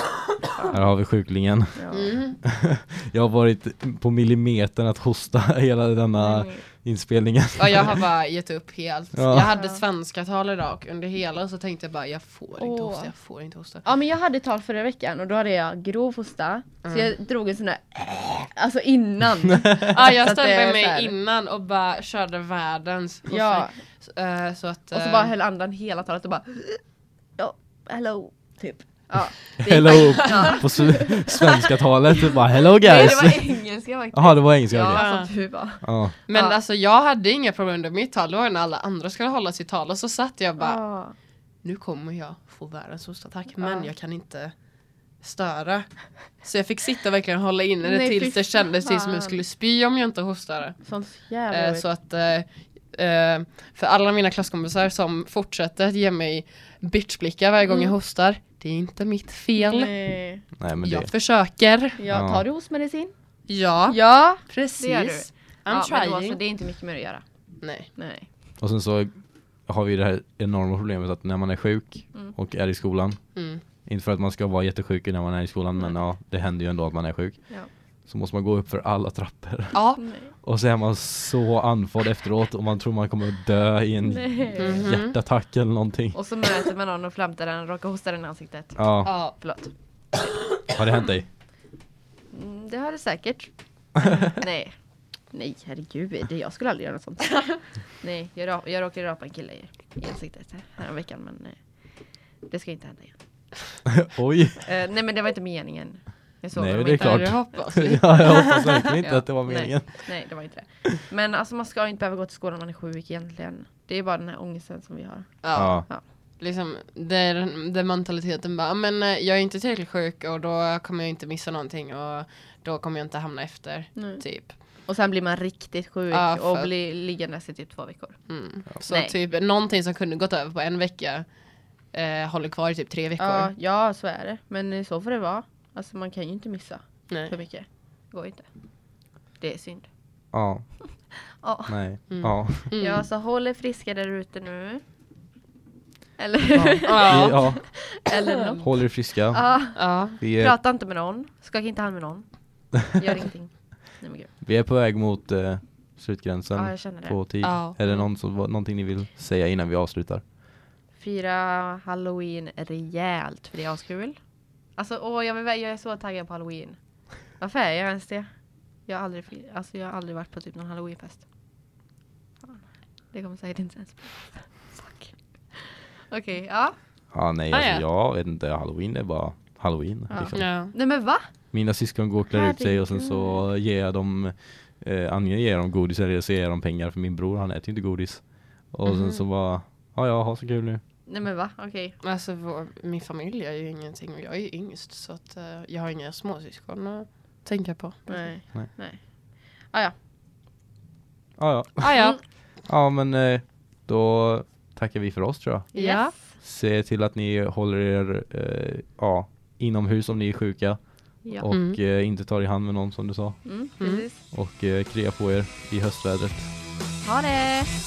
Här har vi sjuklingen. Ja. Jag har varit på millimetern att hosta hela denna Nej. inspelningen. Ja jag har bara gett upp helt. Ja. Jag hade svenska tal idag och under hela så tänkte jag bara jag får inte Åh. hosta, jag får inte hosta. Ja men jag hade tal förra veckan och då hade jag grov hosta. Så jag drog en sån där, alltså innan. Ja ah, jag Så att det är ställde så här. mig innan och bara körde världens hosta. Ja, Så, eh, så att, och så eh, bara höll andan hela talet och bara, ja, hello, typ. Ja, Hello! På s- svenska talet. Det Bara hello nej, guys! det var engelska faktiskt. Jaha, det var engelska. okej. Ja, som tur var. Ja. Men ja. alltså jag hade inga problem under mitt tal, det var ju när alla andra skulle hålla sitt tal och så satt jag bara Ja. nu kommer jag få världens hostattack men jag kan inte störa. Så jag fick sitta och verkligen hålla inne det Nej, tills fy det kändes tills som fan. jag skulle spy om jag inte hostade. Sånt jävla Eh, jobbigt. så att eh, eh, för alla mina klasskompisar som fortsätter att ge mig bitchblickar varje gång jag hostar, det är inte mitt fel. Mm. Nej. Nej men Jag det. försöker. Ja, tar du hostmedicin? Ja, Ja, det gör du. precis. I'm ja, men trying. då, alltså, det är inte mycket mer att göra. Nej. Nej. Och sen så har vi det här enorma problemet att när man är sjuk och är i skolan. Mm. Inte för att man ska vara jättesjuk när man är i skolan men ja, det händer ju ändå att man är sjuk. Ja. så måste man gå upp för alla trappor. Ja. Nej. Och så är man så andfådd efteråt och man tror man kommer dö i en Nej. Mhm. hjärtattack eller någonting. Och så möter man någon och flämtar den och råkar hosta den i ansiktet. Ja, ja. Förlåt. har det hänt dig? Mm, det har det säkert. Nej. Nej, herregud. Jag skulle aldrig göra något sånt. Nej, jag, ra- jag råkade rapa en kille i, i ansiktet här om veckan men eh, det ska inte hända igen. Oj! Eh, nej men det var inte meningen. Jag såg Nej, honom det är inte. klart. Det hoppas vi. ja, jag hoppas verkligen inte Ja, att det var meningen. Nej, nej, det var inte det. Men alltså man ska ju inte behöva gå till skolan om man är sjuk egentligen. Det är bara den här ångesten som vi har. Ja. Ja. Liksom, det är den det är mentaliteten bara, "Ah, men eh, jag är inte tillräckligt sjuk och då kommer jag inte missa någonting och då kommer jag inte hamna efter. Mm. Typ. Och sen blir man riktigt sjuk Ja, för- och blir liggandes i typ två veckor. Mm. Så Nej. typ någonting som kunde gått över på en vecka eh, håller kvar i typ tre veckor. Ja, ja, så är det. Men eh, så får det vara. Alltså man kan ju inte missa Nej. för mycket. Det går inte. Det är synd. Ja, Ja, nej, Mm. ja. Mm. ja så håll er friska där ute nu. Eller, Ja. ja. eller något. Håll er friska. Ja, Ja. Vi är, prata inte med någon. Skaka inte hand med någon. Gör ingenting. Nej men gud. vi är på väg mot eh, Ja, slutgränsen jag känner det. på tid. Ja. Mm. Är det någon som, vad- någonting ni vill säga innan vi avslutar? Fira halloween rejält för det är askul. Alltså åh, jag, vill, jag är så taggad på halloween. Varför är jag ens det? Jag har aldrig, fir- alltså, jag har aldrig varit på typ någon halloweenfest. Fan, Det kommer säkert inte ens bli. Fuck. Okej, ja. Ja, nej, Ah, alltså, ja. jag vet inte. Halloween är bara halloween. Ja. Liksom. Ja. Nej men va? Mina syskon går och klär ut sig och sen så ger jag dem, eh, antingen ger jag dem godis eller så ger jag dem pengar för min bror han äter ju inte godis. Och Mm-hmm. sen så bara, ja ja, ha så kul nu. Nej men va? Okej. Alltså vår, min familj är ju ingenting och jag är ju yngst så att eh, jag har inga småsyskon att tänka på. Nej. Nej. Nej. Ah, ja. Ja ja, Ah, ja. ja men eh, då tackar vi för oss tror jag. Ja. Yes. Se till att ni håller er eh, ja, inomhus om ni är sjuka Ja. och Mm. eh, inte tar i hand med någon som du sa. Mm, precis. Och eh, krya på er i höstvädret. Ha det!